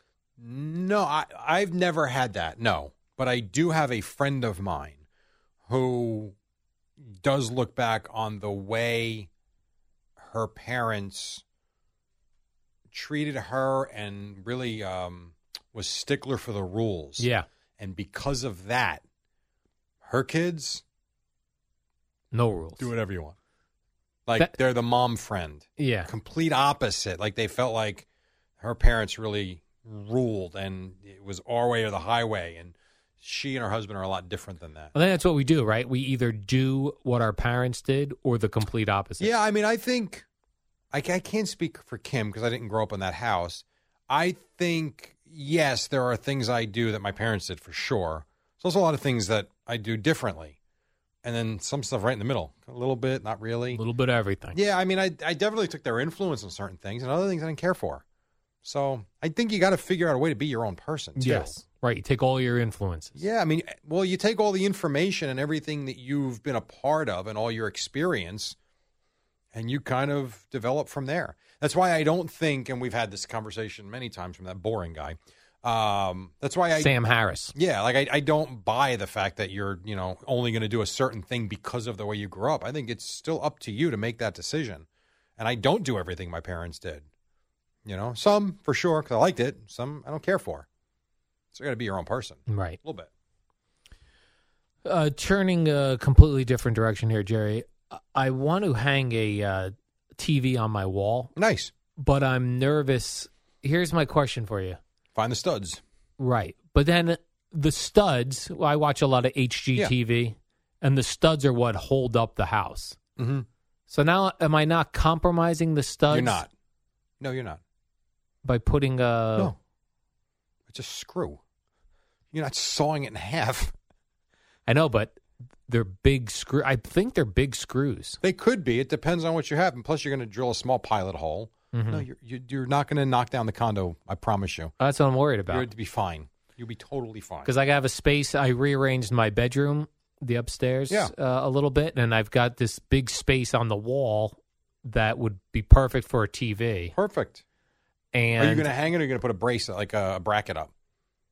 No, I, I've never had that. No, but I do have a friend of mine who does look back on the way her parents treated her and really um, was stickler for the rules. Yeah, and because of that, her kids no rules. do whatever you want. Like That- they're the mom friend. Yeah, complete opposite. Like they felt like her parents really ruled, and it was our way or the highway. And she and her husband are a lot different than that. well, then that's what we do, right? We either do what our parents did or the complete opposite. Yeah, I mean, I think I, ca- I can't speak for Kim because I didn't grow up in that house. I think yes, there are things I do that my parents did for sure. There's also a lot of things that I do differently, and then some stuff right in the middle, a little bit, not really. a little bit of everything. Yeah, I mean, I, I definitely took their influence on certain things and other things I didn't care for. So I think you got to figure out a way to be your own person, too. Yes, right. You take all your influences. Yeah, I mean, well, you take all the information and everything that you've been a part of and all your experience, and you kind of develop from there. That's why I don't think, and we've had this conversation many times from that boring guy. Um, that's why I Sam Harris. yeah, like I, I don't buy the fact that you're, you know, only going to do a certain thing because of the way you grew up. I think it's still up to you to make that decision. And I don't do everything my parents did. You know, some for sure because I liked it. Some I don't care for. So you got to be your own person Right. a little bit. Uh, turning a completely different direction here, Jerry. I- I want to hang a uh, TV on my wall, Nice. but I'm nervous. Here's my question for you. Find the studs. Right. But then the studs, well, I watch a lot of HGTV, and the studs are what hold up the house. Mm-hmm. So now, am I not compromising the studs? You're not. No, you're not. By putting a. no. It's a screw. You're not sawing it in half. I know, but they're big screw. I think they're big screws. They could be. It depends on what you have. And plus, you're going to drill a small pilot hole. Mm-hmm. No, you're, you're you're not going to knock down the condo. I promise you. That's what I'm worried You're about. to be fine. You'll be totally fine. Because I have a space. I rearranged my bedroom, the upstairs, Yeah. uh, a little bit, and I've got this big space on the wall that would be perfect for a TV. Perfect. And are you going to hang it or are you going to put a brace, like a, a bracket up?